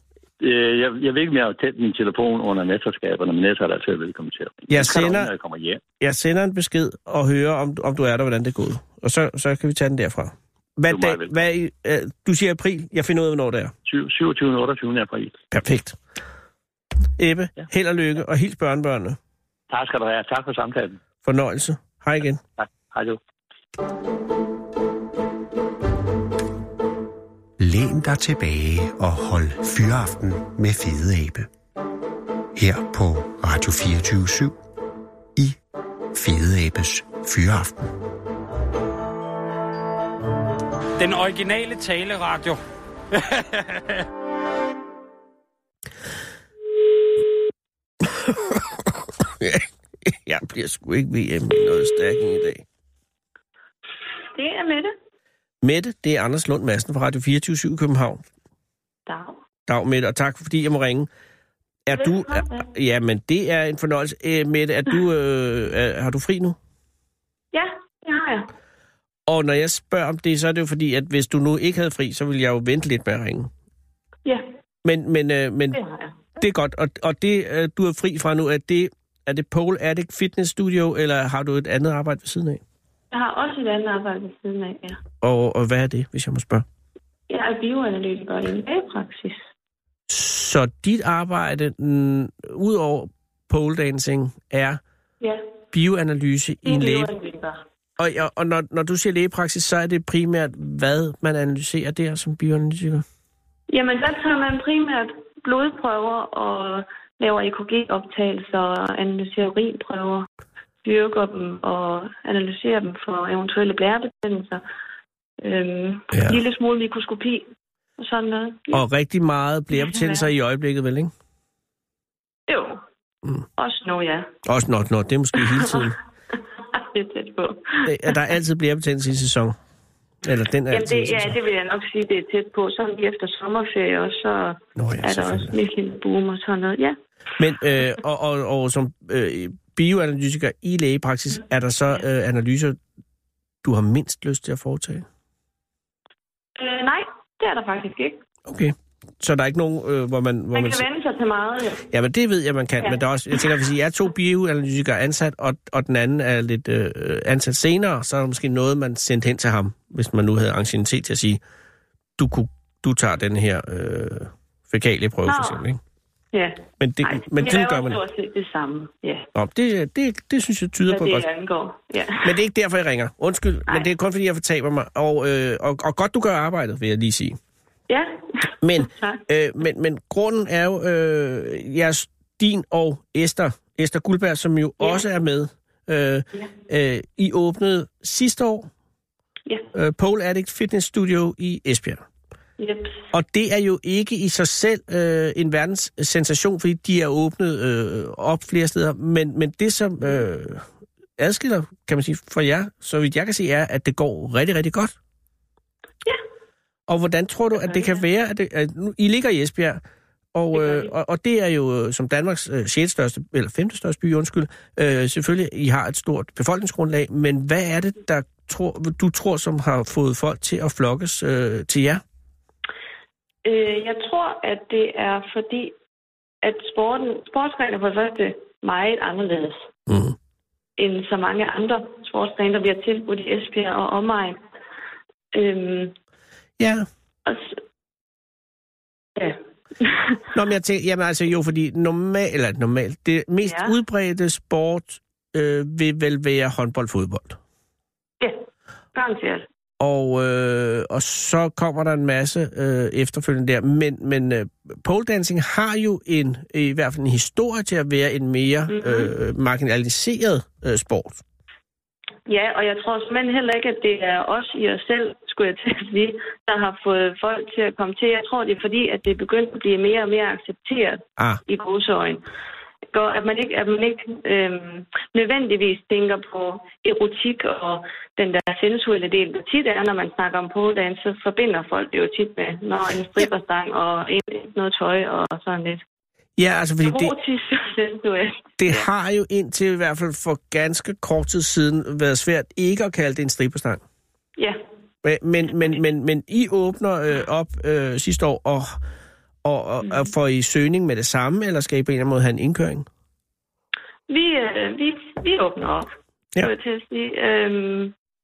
Øh, jeg, jeg ved ikke, om jeg har tændt min telefon under mesterskaberne, men ellers er der altid velkommen til. Jeg Det kan du, sender- når jeg kommer hjem. Jeg sender en besked og hører, om, om du er der, hvordan det er gået. Og så, så kan vi tage den derfra. Hvad Du er dag, meget velkommen. hvad, i- øh, du siger april. Jeg finder ud af, hvornår det er. 20 27. 28. april. Perfekt. Ebbe, Ja. held og lykke, og hils børnebørnene. Tak skal du have. Tak for samtalen. Fornøjelse. Hej igen. Tak. Hej du. Læn dig tilbage og hold fyraften med Fede Abe. Her på Radio 24 i Fede Abes Fyraften. Den originale taleradio. Jeg bliver sgu ikke VM i noget stærking i dag. Det er Mette. Mette, det er Anders Lund Madsen fra Radio 24 i København. Dag. Dag, Mette, og tak fordi jeg må ringe. Er du... Er, Velkommen. ja, men det er en fornøjelse. Æ, Mette, er du, øh, er, har du fri nu? Ja, det har jeg. Og når jeg spørger om det, så er det jo fordi, at hvis du nu ikke havde fri, så ville jeg jo vente lidt med at ringe. Ja, Men, men, øh, men det har jeg. det er godt, og, og det, øh, du er fri fra nu, er det, er det Pole Addict Fitness Studio, eller har du et andet arbejde ved siden af? Jeg har også et andet arbejde ved siden af. Ja. Og, og hvad er det, hvis jeg må spørge? Jeg er bioanalytiker i en lægepraksis. Så dit arbejde, mm, ud over pole dancing, er Ja, bioanalyse i en læge. bioanalytiker. Og, og, og når, når du siger lægepraksis, så er det primært, hvad man analyserer der som bioanalytiker? Jamen, der tager man primært blodprøver og laver EKG-optagelser og analyserer urinprøver, dyrker dem og analyserer dem for eventuelle blærebetændelser, øhm, Ja. ja. en lille smule mikroskopi og sådan noget. Ja. Og rigtig meget blærebetændelser i øjeblikket, vel ikke? Jo, Mm. mm. også nu, ja. Også not, not, det er måske hele tiden. det er tæt på. Øh, Er der altid blærebetændelse i sæson? Eller den er Jamen altid det, i ja, sæson? det vil jeg nok sige, det er tæt på. Sådan lige efter sommerferie, og så Nå, ja, er der selvfølgelig. også Michelin-boom og sådan noget. Ja, Men, øh, og, og, og som øh, bioanalytiker i Mm. lægepraksis, er der så øh, analyser, du har mindst lyst til at foretage? øh, nej, det er der faktisk ikke. Okay. Så der er ikke nogen, øh, hvor man... Hvor Man man kan vende sig til meget. Ja. ja, men det ved jeg, man kan. Ja. Ja. Men der er også, jeg tænker, hvis I er to bioanalytikere ansat, og, og den anden er lidt øh, ansat senere, så er der måske noget, man sendte hen til ham, hvis man nu havde anciennitet til at sige, du, kunne, du tager den her øh, fækalie prøve, for Nå. eksempel. Ikke? ja. Men, det, nej, men det det er gør jo man ikke. stort set det samme. Ja, Nå, det, det, det synes jeg tyder hvad på det godt. angår. Ja. Men det er ikke derfor, jeg ringer. Undskyld, Nej. men det er kun fordi, jeg fortaber mig. Og, øh, og, og godt, du gør arbejdet, vil jeg lige sige. ja. Men, Tak. øh, men, men grunden er jo øh, jeres, din og Esther, Esther Guldberg, som jo Ja. også er med. Øh, øh, I åbnede sidste år Ja. øh, Pole Addict Fitness Studio i Esbjerg. Yep. Og det er jo ikke i sig selv øh, en verdens sensation, fordi de er åbnet øh, op flere steder. Men, men det, som øh, adskiller, kan man sige, for jer, så vidt jeg kan se, er, at det går rigtig, rigtig godt. Ja. Og hvordan tror du, at det kan være, at, det, at nu, I ligger i Esbjerg, og, Det gør øh, vi. og, og det er jo øh, som Danmarks øh, 6. største, eller 5. største by, undskyld, øh, selvfølgelig, I har et stort befolkningsgrundlag, men hvad er det, der tror, du tror, som har fået folk til at flokkes øh, til jer? Øh, jeg tror, at det er fordi, at sporten, sportsgrene for det første er meget anderledes Mm. end så mange andre sportsgrene, der bliver tilbudt i Esbjerg og omegn. Øhm, Ja. og s- ja. Nå, men jeg tænker, jamen altså jo, fordi normalt, eller normalt, det mest ja. Ja. udbredte sport øh, vil vel være håndbold-fodbold. ja, garanteret. Og, øh, og så kommer der en masse øh, efterfølgende der. Men, men øh, pole dancing har jo en, i hvert fald en historie til at være en mere mm-hmm. øh, marginaliseret øh, sport. Ja, og jeg tror simpelthen heller ikke, at det er os i os selv, skulle jeg til at sige, der har fået folk til at komme til. Jeg tror, det er fordi, at det er begyndt at blive mere og mere accepteret Ah, i godsøjen. Går, at man ikke, at man ikke øhm, nødvendigvis tænker på erotik og den der sensuelle del, der tit er, når man snakker om pole dance, så forbinder folk det jo tit med, når en stripperstang og en, noget tøj og sådan lidt. ja, altså fordi det, Erotisk og sensuelt. det har jo indtil i hvert fald for ganske kort tid siden været svært ikke at kalde det en striberstang. Ja, Men, men, men, men, men I åbner øh, op øh, sidste år, og, og, og, Mm. og får I søgning med det samme, eller skal I på en eller anden måde have en indkøring? vi, øh, vi, vi åbner op, Ja. ja. skulle jeg til at sige. Øhm,